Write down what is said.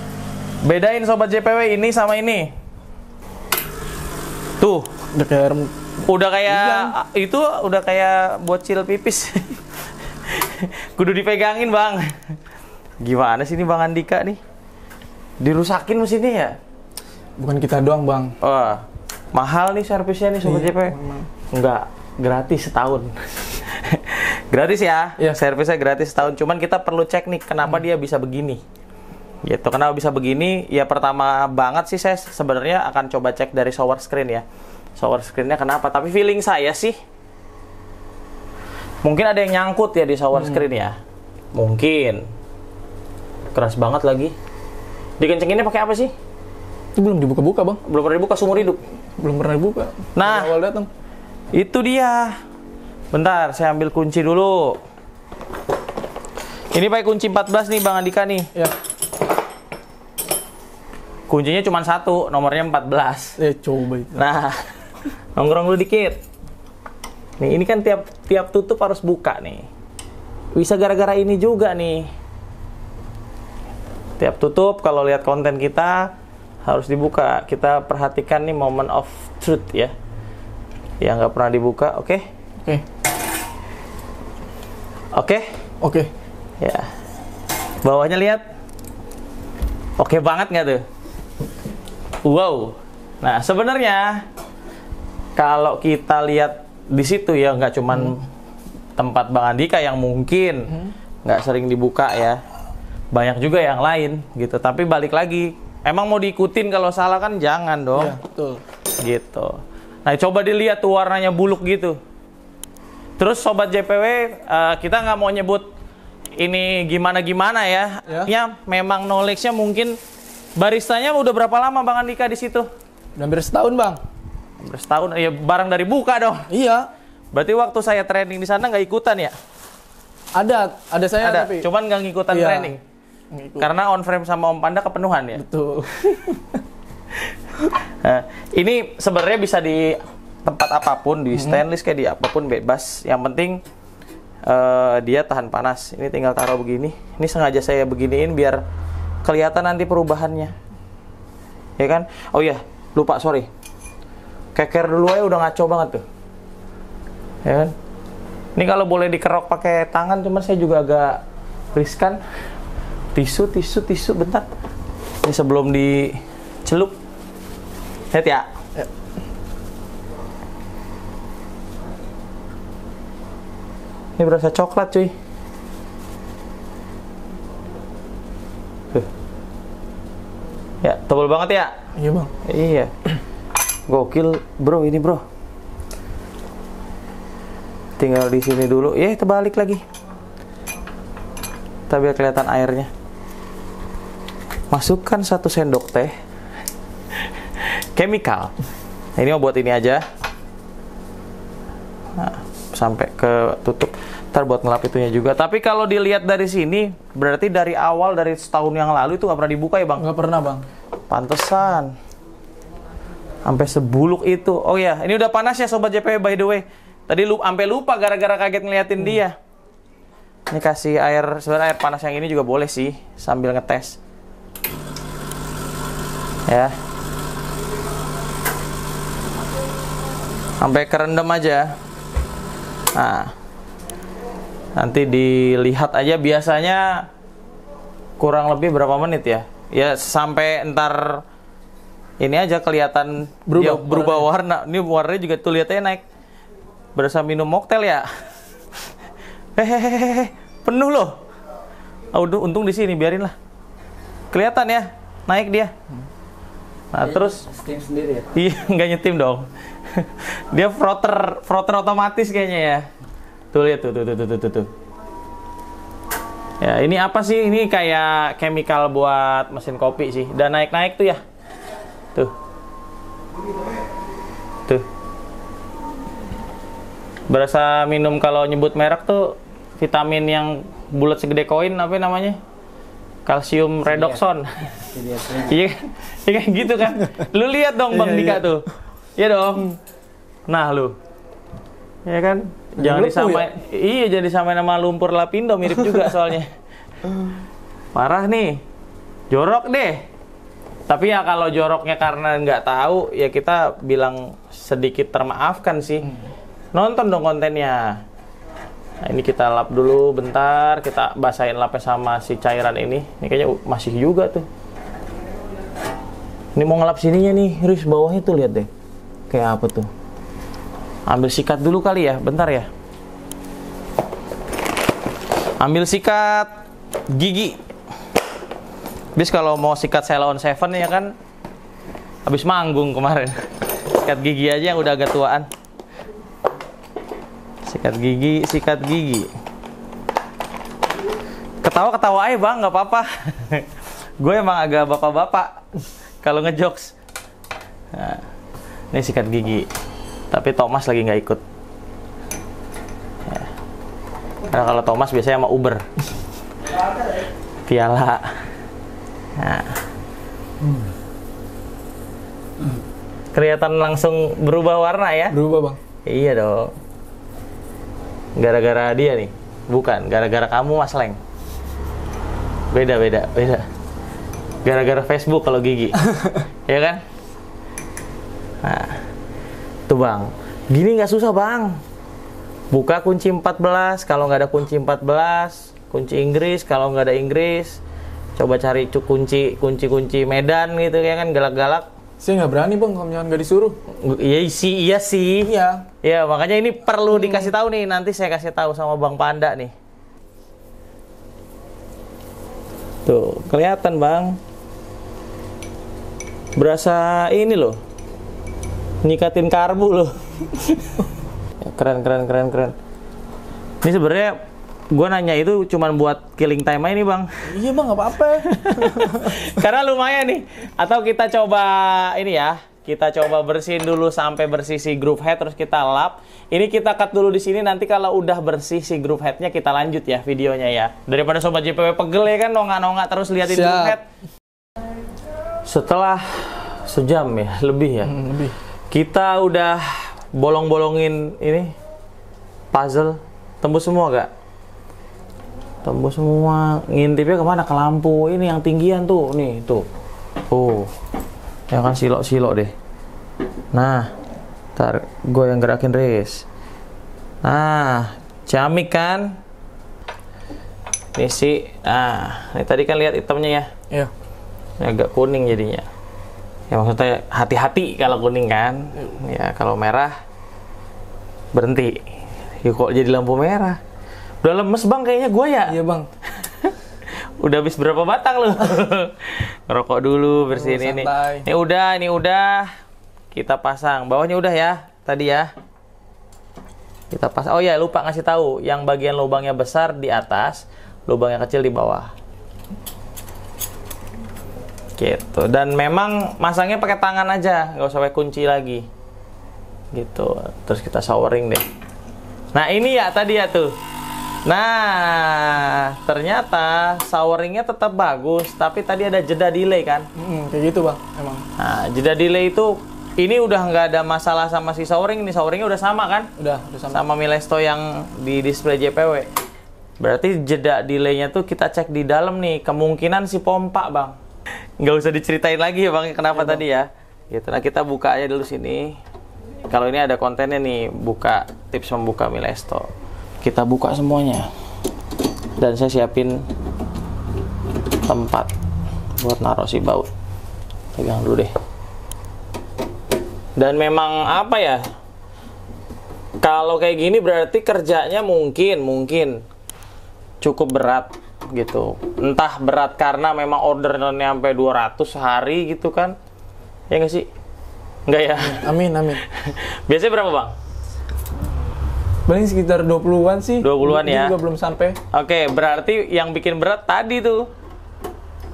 Bedain sobat JPW ini sama ini. Tuh, Udah kayak udah kayak itu udah kayak bocil pipis. Kudu dipegangin, Bang. Gimana sih ini Bang Andika nih? Dirusakin mesinnya ya? bukan kita doang bang. Wah, mahal nih servisnya nih Sobat Iya, JP. Enggak, gratis setahun. gratis ya, Iya. servisnya gratis setahun. Cuman kita perlu cek nih kenapa dia bisa begini. Gitu, kenapa bisa begini? Ya pertama banget sih saya sebenarnya akan coba cek dari shower screen ya. Shower screennya kenapa? Tapi feeling saya sih mungkin ada yang nyangkut ya di shower screen ya. Mungkin. Keras banget lagi. Dikencenginnya pakai apa sih? Itu belum dibuka-buka bang. Belum pernah dibuka seumur hidup. Belum pernah dibuka. Nah. Dari awal datang. Itu dia. Bentar, saya ambil kunci dulu. Ini pakai kunci 14 nih Bang Andika nih. Ya. Kuncinya cuma satu, nomornya 14. Eh coba itu. Nah, nongkrong dulu dikit. Nih, ini kan tiap tiap tutup harus buka nih. Bisa gara-gara ini juga nih. Tiap tutup kalau lihat konten kita harus dibuka. Kita perhatikan nih moment of truth ya. Yang nggak pernah dibuka, oke? Oke. Oke? Oke. Ya. Bawahnya lihat. Oke banget nggak tuh? Wow. Nah, sebenarnya kalau kita lihat di situ ya nggak cuman tempat Bang Andika yang mungkin nggak sering dibuka ya. Banyak juga yang lain gitu. Tapi balik lagi, emang mau diikutin kalau salah kan jangan dong. Iya, betul. Gitu. Nah, coba dilihat tuh warnanya buluk gitu. Terus sobat JPW, eh, kita nggak mau nyebut ini gimana-gimana ya. Ya. Ya, memang knowledge-nya mungkin baristanya udah berapa lama Bang Andika di situ? Hampir setahun, Bang. Hampir Setahun. Ya barang dari buka dong. Iya. Berarti waktu saya training di sana nggak ikutan ya? Ada, ada saya Ada, tapi. cuman nggak ngikutan Iya. training. Ngikut. Karena on frame sama Om Panda kepenuhan ya. Betul. Nah, ini sebenarnya bisa di tempat apa pun, di stainless kayak di apa pun bebas. Yang penting eh, dia tahan panas. Ini tinggal taruh begini. Ini sengaja saya beginiin biar kelihatan nanti perubahannya. Ya kan? Oh iya, lupa sorry. Keker dulu aja udah ngaco banget tuh. Ya kan? Ini kalau boleh dikerok pakai tangan, cuman saya juga agak riskan. Tisu, tisu, tisu, bentar. Ini sebelum dicelup. Lihat ya. Ya. Ini berasa coklat cuy. Ya, tebal banget ya. Iya, Bang. Iya. Gokil, bro, ini bro. Tinggal di sini dulu. Ya, terbalik lagi. Biar kelihatan airnya. Masukkan satu sendok teh. Chemical. Nah, ini mau buat ini aja. Nah, sampai ke tutup. Ntar buat ngelap itunya juga. Tapi kalau dilihat dari sini, berarti dari awal dari setahun yang lalu itu nggak pernah dibuka ya bang? Nggak pernah, Bang. Pantesan. Sampai sebuluk itu. Oh ya, ini udah panas ya sobat JP by the way. Tadi lu sampai lupa gara-gara kaget ngeliatin dia. Ini kasih air sebenarnya air panas yang ini juga boleh sih sambil ngetes. Ya. Sampai kerendam aja. Nah. Nanti dilihat aja biasanya kurang lebih berapa menit ya? Ya sampai ntar ini aja kelihatan Berubah dia berubah warna. Ini warnanya juga tuh lihatnya naik. Berasa minum mocktail ya. Hehehe, penuh loh. Oh, udah, untung di sini biarin lah. Kelihatan ya, naik dia. Nah, terus Steam sendiri ya? Iya, nggak nyetim dong. Dia frotter, frotter otomatis kayaknya ya. Tuh lihat tuh, tuh, tuh, tuh, tuh, tuh. Ya, ini apa sih? Ini kayak chemical buat mesin kopi sih. Dan naik-naik tuh ya. Tuh. Tuh. Berasa minum kalau nyebut merek tuh vitamin yang bulat segede koin apa namanya? Kalsium redoxon. Jadi aslinya. Iya kan? Iya kan gitu kan? Lu lihat dong Bang Iya, Dika iya. tuh. Iya dong. Nah, lu. Iya kan? Jangan Lepu disamain. Iya, jadi samain nama lumpur lapindo mirip juga soalnya. Parah nih. Jorok deh. Tapi ya kalau joroknya karena nggak tahu, ya kita bilang sedikit termaafkan sih. Nonton dong kontennya. Nah, ini kita lap dulu bentar, kita basahin lapnya sama si cairan ini. Ini kayaknya masih juga tuh. Ini mau ngelap sininya nih, Riz bawahnya tuh lihat deh. Kayak apa tuh? Ambil sikat dulu kali ya, bentar ya. Ambil sikat gigi. Bis kalau mau sikat Ceylon Seven ya kan habis manggung kemarin. Sikat gigi aja yang udah agak tuaan. Sikat gigi, sikat gigi. Ketawa-ketawa aja bang, nggak apa-apa. Gue emang agak bapak-bapak kalau ngejokes. Nah, ini sikat gigi. Tapi Thomas lagi nggak ikut. Ya. Karena kalau Thomas biasanya sama Uber. Piala. Nah. Kelihatan langsung berubah warna ya? Berubah, Bang. Iya dong. Gara-gara dia nih. Bukan, gara-gara kamu Mas Leng. Beda, beda, beda. Gara-gara Facebook kalau gigi. ya kan? Tuh bang. Gini nggak susah bang. Buka kunci 14, kalau nggak ada kunci 14, kunci Inggris, kalau nggak ada Inggris, coba cari kunci kunci kunci Medan gitu ya kan galak-galak Saya nggak berani bang kalau misalkan nggak disuruh. Iya sih, iya sih. Iya. Ya, makanya ini perlu dikasih tahu nih. Nanti saya kasih tahu sama Bang Panda nih. Tuh, kelihatan Bang. Berasa ini loh. Nyikatin karbu loh. keren, keren, keren, keren. Ini sebenarnya gue nanya itu cuman buat killing time aja nih Bang. Iya bang nggak apa-apa. Karena lumayan nih. Atau kita coba ini ya. Kita coba bersihin dulu sampai bersih si groove head terus kita lap. Ini kita cut dulu di sini nanti kalau udah bersih si groove headnya kita lanjut ya videonya ya. Daripada sobat JPW pegel ya kan nongak-nongak terus liatin Siap. groove head. Setelah sejam ya, lebih ya. Hmm, lebih. Kita udah bolong-bolongin ini puzzle tembus semua gak? Tembus semua. Ngintipnya ke mana? Ke lampu. Ini yang tinggian tuh. Nih, tuh. Oh. Ya kan silok-silok deh. Nah. Ntar gue yang gerakin race. Nah. Ciamik kan? Ini sih. Nah. Ini tadi kan lihat hitamnya ya. Iya. Ini agak kuning jadinya. Ya maksudnya hati-hati kalau kuning kan. Ya kalau merah berhenti. Ya kok jadi lampu merah? Udah lemes bang kayaknya gue ya. Iya bang. Udah habis berapa batang lu? Ngerokok dulu bersihin Oh, ini. santai. Ini udah, ini udah. Kita pasang. Bawahnya udah ya tadi ya. Kita pasang. Oh ya lupa ngasih tahu. Yang bagian lubangnya besar di atas, lubangnya kecil di bawah. Gitu. Dan memang masangnya pakai tangan aja, nggak usah pakai kunci lagi. Gitu. Terus kita showering deh. Nah ini ya tadi ya tuh. Nah ternyata showeringnya tetap bagus, tapi tadi ada jeda delay kan. Hmm, kayak gitu bang. Emang. Nah jeda delay itu ini udah nggak ada masalah sama si showering, ini showeringnya udah sama kan? Udah. Udah sama. sama Milesto yang di display JPW. Berarti jeda delaynya tuh kita cek di dalam nih. Kemungkinan si pompa, Bang. Nggak usah diceritain lagi ya, Bang, kenapa tadi ya. Gitu. Nah, kita buka aja dulu sini. Kalau ini ada kontennya nih, buka tips membuka Milesto. Kita buka semuanya. Dan saya siapin tempat buat naruh si baut. Pegang dulu deh. Dan memang apa ya? Kalau kayak gini berarti kerjanya mungkin mungkin cukup berat gitu. Entah berat karena memang ordernya sampai 200 sehari gitu kan. Ya nggak sih? Enggak ya? Amin amin. Biasanya berapa, Bang? Paling sekitar 20-an sih. 20-an Ini ya. juga belum sampai. Oke, berarti yang bikin berat tadi tuh.